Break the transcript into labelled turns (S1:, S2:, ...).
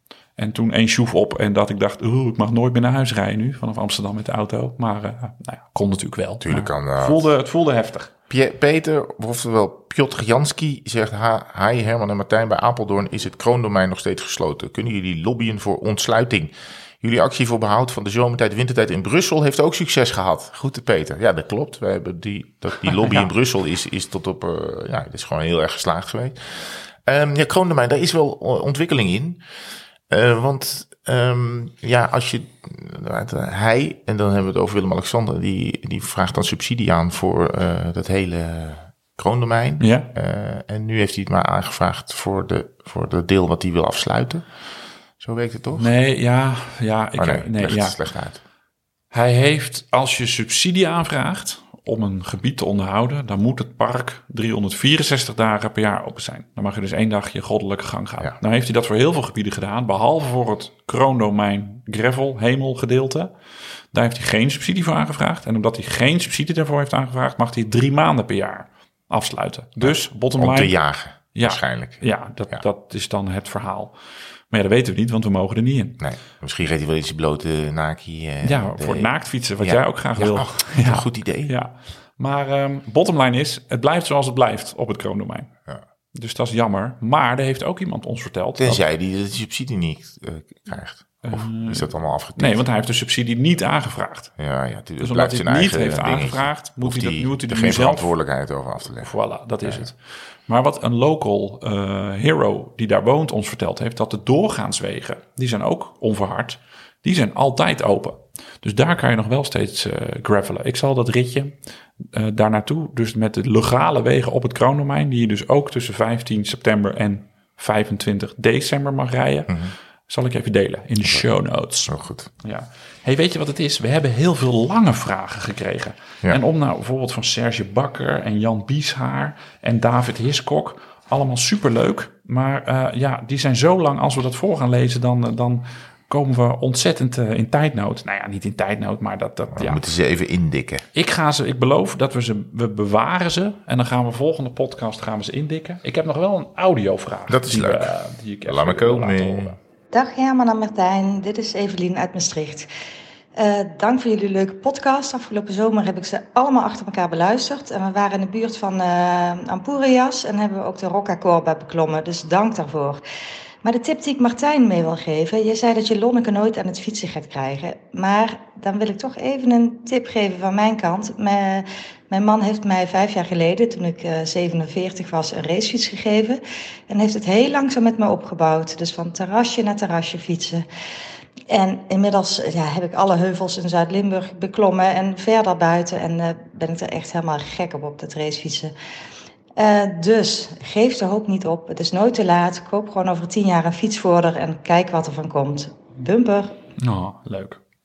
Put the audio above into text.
S1: En toen één schroef op en dat ik dacht, oeh, ik mag nooit meer naar huis rijden nu vanaf Amsterdam met de auto. Maar eh, nou ja, kon natuurlijk wel.
S2: Tuurlijk kan dat.
S1: Voelde, het voelde heftig.
S2: Peter, oftewel Piotr Janski, zegt... "Ha- Hi Herman en Martijn, bij Apeldoorn is het kroondomein nog steeds gesloten. Kunnen jullie lobbyen voor ontsluiting? Jullie actie voor behoud van de zomertijd, wintertijd in Brussel heeft ook succes gehad. Goed, Peter. Ja, dat klopt. We hebben die, dat, die lobby
S1: Ja.
S2: in Brussel is, is tot op, eh, ja, het is gewoon heel erg geslaagd geweest. Ehm ja, Kroondomein, daar is wel eh, ontwikkeling in. Eh, want ehm, ja, als je uh, hij, en dan hebben we het over Willem-Alexander, die, die vraagt dan subsidie aan voor eh, dat hele kroondomein.
S1: Ja.
S2: Eh, en nu heeft hij het maar aangevraagd voor de, voor de deel wat hij wil afsluiten. Zo werkt het toch?
S1: Nee, ja, ja. Ik,
S2: Oh, nee,
S1: ja.
S2: slecht uit.
S1: Hij heeft, als je subsidie aanvraagt om een gebied te onderhouden, dan moet het park 364 dagen per jaar open zijn. Dan mag je dus één dag je goddelijke gang gaan.
S2: Ja.
S1: Nou heeft hij dat voor heel veel gebieden gedaan, behalve voor het kroondomein gravel hemelgedeelte. Daar heeft hij geen subsidie voor aangevraagd. En omdat hij geen subsidie daarvoor heeft aangevraagd, mag hij drie maanden per jaar afsluiten. Dus, bottom
S2: Om
S1: line...
S2: te jagen,
S1: Ja.
S2: waarschijnlijk.
S1: Ja, dat,
S2: Ja.
S1: dat is dan het verhaal. Maar ja, dat weten we niet, want we mogen er niet in.
S2: Nee, misschien reed hij wel iets blote naki. eh,
S1: Ja,
S2: de-
S1: voor het naaktfietsen, wat
S2: Ja.
S1: jij ook graag
S2: Ja,
S1: wil.
S2: oh, wat een goed idee.
S1: Ja, maar ehm bottom line is, het blijft zoals het blijft op het kroondomein.
S2: Ja.
S1: Dus dat is jammer. Maar er heeft ook iemand ons verteld. dat-
S2: Tenzij hij de subsidie niet eh, krijgt. Of is dat allemaal afgetikt?
S1: nee, want hij heeft de subsidie niet aangevraagd.
S2: Ja, ja.
S1: Dus omdat hij het niet heeft
S2: dingetje.
S1: aangevraagd, moet hij, dat, moet hij
S2: er geen
S1: zelf...
S2: verantwoordelijkheid over af te leggen.
S1: Voilà, dat is het. Maar wat een local eh, hero die daar woont ons verteld heeft, dat de doorgaanswegen, die zijn ook onverhard, die zijn altijd open. Dus daar kan je nog wel steeds eh gravelen. Ik zal dat ritje eh, daar naartoe, dus met de legale wegen op het kroondomein, die je dus ook tussen 15 september en 25 december mag rijden, zal ik even delen in de show notes.
S2: Zo goed.
S1: Ja. Hey, weet je wat het is? We hebben heel veel lange vragen gekregen.
S2: Ja.
S1: En om nou bijvoorbeeld van Serge Bakker en Jan Bieshaar en David Hiskok, allemaal superleuk. Maar eh, ja, die zijn zo lang, als we dat voor gaan lezen, dan, eh, dan komen we ontzettend eh, in tijdnood. Nou ja, niet in tijdnood, maar dat, dat ja.
S2: moeten ze even indikken.
S1: Ik ga ze, ik beloof dat we ze, we bewaren ze. En dan gaan we volgende podcast gaan we ze indikken. Ik heb nog wel een audiovraag.
S2: Dat is
S1: die
S2: leuk.
S1: we- die ik
S2: Laat me komen.
S3: Dag Herman en Martijn, dit is Evelien uit Maastricht. Eh, dank voor jullie leuke podcast. Afgelopen zomer heb ik ze allemaal achter elkaar beluisterd. En we waren in de buurt van eh Ampurias en hebben we ook de Rocca Corba beklommen. Dus dank daarvoor. Maar de tip die ik Martijn mee wil geven. Je zei dat je Lonneke nooit aan het fietsen gaat krijgen. Maar dan wil ik toch even een tip geven van mijn kant. Mijn, mijn man heeft mij vijf jaar geleden, toen ik eh, 47 was, een racefiets gegeven. En heeft het heel langzaam met me opgebouwd. Dus van terrasje naar terrasje fietsen. En inmiddels ja, heb ik alle heuvels in Zuid-Limburg beklommen en verder buiten. En eh, ben ik er echt helemaal gek op, op dat racefietsen. Eh, dus geef de hoop niet op. Het is nooit te laat. Koop gewoon over tien jaar een fietsvoerder en kijk wat er van komt. Bumper.
S1: Oh, leuk.